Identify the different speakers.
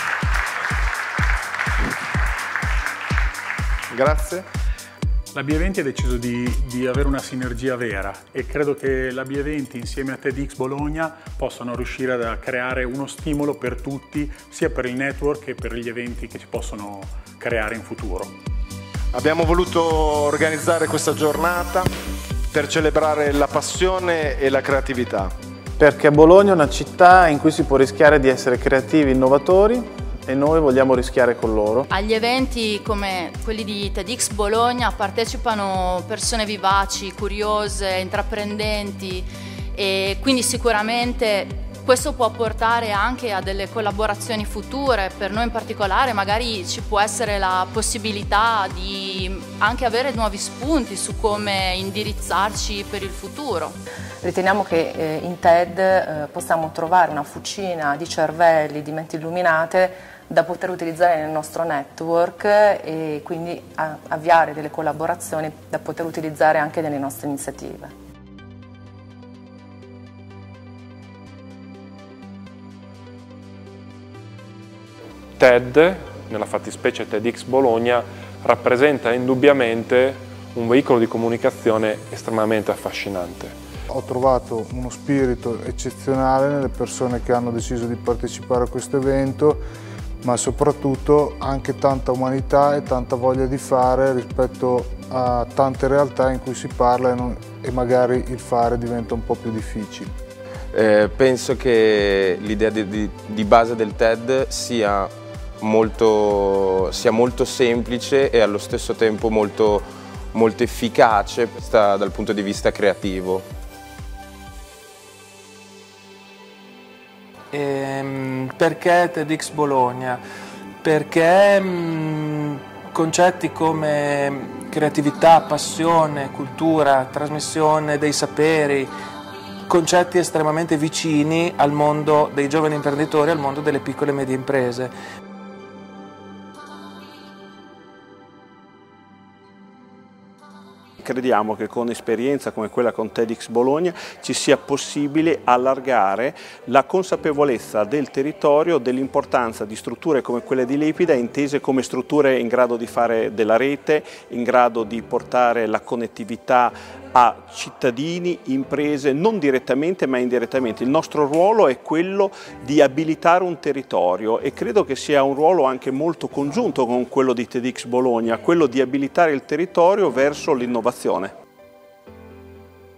Speaker 1: Grazie.
Speaker 2: La B20 ha deciso di, di, avere una sinergia vera e credo che la B20 insieme a TEDx Bologna possano riuscire a creare uno stimolo per tutti, sia per il network che per gli eventi che si possono creare in futuro.
Speaker 1: Abbiamo voluto organizzare questa giornata per celebrare la passione e la creatività.
Speaker 3: Perché Bologna è una città in cui si può rischiare di essere creativi, innovatori e noi vogliamo rischiare con loro.
Speaker 4: Agli eventi come quelli di TEDx Bologna partecipano persone vivaci, curiose, intraprendenti e quindi sicuramente questo può portare anche a delle collaborazioni future, per noi in particolare magari ci può essere la possibilità di anche avere nuovi spunti su come indirizzarci per il futuro.
Speaker 5: Riteniamo che eh, in TED eh, possiamo trovare una fucina di cervelli, di menti illuminate da poter utilizzare nel nostro network e quindi avviare delle collaborazioni da poter utilizzare anche nelle nostre iniziative.
Speaker 6: TED, nella fattispecie TEDx Bologna, rappresenta indubbiamente un veicolo di comunicazione estremamente affascinante.
Speaker 7: Ho trovato uno spirito eccezionale nelle persone che hanno deciso di partecipare a questo evento ma soprattutto anche tanta umanità e tanta voglia di fare rispetto a tante realtà in cui si parla e, non, e magari il fare diventa un po' più difficile.
Speaker 8: Eh, penso che l'idea di, di, di, base del TED sia molto, sia molto, semplice e allo stesso tempo molto, molto efficace dal punto di vista creativo.
Speaker 9: Ehm, perché TEDx Bologna? Perché mm, concetti come creatività, passione, cultura, trasmissione dei saperi, concetti estremamente vicini al mondo dei giovani imprenditori, al mondo delle piccole e medie imprese.
Speaker 10: Crediamo che con esperienza come quella con TEDx Bologna ci sia possibile allargare la consapevolezza del territorio dell'importanza di strutture come quelle di Lepida intese come strutture in grado di fare della rete, in grado di portare la connettività a cittadini, imprese, non direttamente ma indirettamente. Il nostro ruolo è quello di abilitare un territorio e credo che sia un ruolo anche molto congiunto con quello di TEDx Bologna, quello di abilitare il territorio verso l'innovazione.